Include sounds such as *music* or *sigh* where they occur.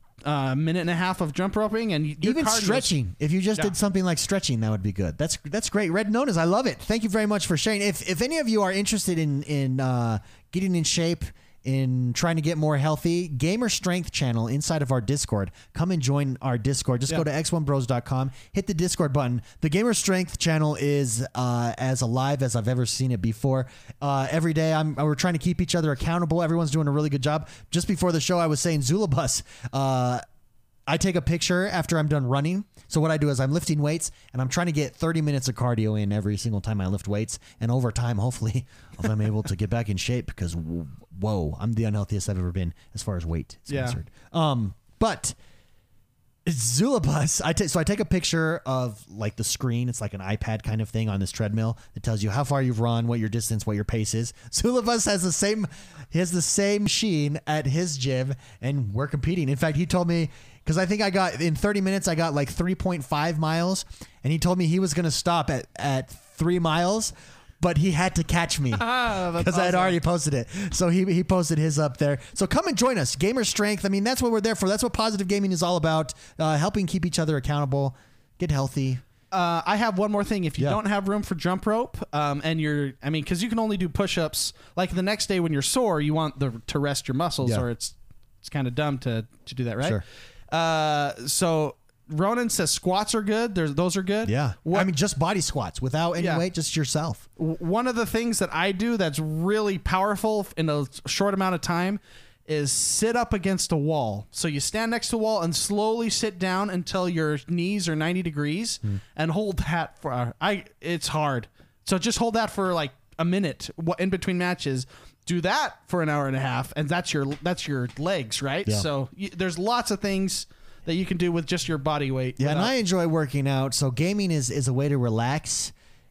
a minute and a half of jump roping and your Even cardio's- stretching. If you just Yeah. did something like stretching, that would be good. That's that's great. Red Nonas, I love it. Thank you very much for sharing. If if any of you are interested in in uh, getting in shape, in trying to get more healthy, Gamer Strength channel inside of our Discord. Come and join our Discord. Just go to Yeah. x1bros.com, hit the Discord button. The Gamer Strength channel is uh, as alive as I've ever seen it before. Uh, every day, I'm we're trying to keep each other accountable. Everyone's doing a really good job. Just before the show, I was saying Zulabus. Uh, I take a picture after I'm done running. So what I do is I'm lifting weights and I'm trying to get 30 minutes of cardio in every single time I lift weights. And over time, hopefully, *laughs* if I'm able to get back in shape because w- whoa, I'm the unhealthiest I've ever been as far as weight is Yeah. concerned. Um, but Zulabus, I ta- so I take a picture of like the screen. It's like an iPad kind of thing on this treadmill that tells you how far you've run, what your distance, what your pace is. *laughs* Zulabus has the same, he has the same machine at his gym, and we're competing. In fact, he told me because I think I got in 30 minutes, I got like 3.5 miles, and he told me he was going to stop at at three miles, but he had to catch me *laughs* Ah, that's because I had awesome. already posted it. So he, he posted his up there. So come and join us. Gamer Strength. I mean, that's what we're there for. That's what positive gaming is all about. Uh, helping keep each other accountable, get healthy. Uh, I have one more thing. If you Yeah. don't have room for jump rope, um, and you're, I mean, because you can only do push ups. Like the next day when you're sore, you want the, to rest your muscles, Yeah. or it's it's kind of dumb to to do that, right? Sure. Uh, so Ronan says squats are good. There's those are good. What, I mean, just body squats without any Yeah. weight, just yourself. w- one of the things that I do that's really powerful in a short amount of time is sit up against a wall. So you stand next to a wall and slowly sit down until your knees are 90 degrees Hmm. and hold that for I it's hard. So just hold that for like a minute wh- in between matches. Do that for an hour and a half and that's your that's your legs, right? Yeah. So y- there's lots of things that you can do with just your body weight. Yeah, and without- I enjoy working out. So gaming is is a way to relax,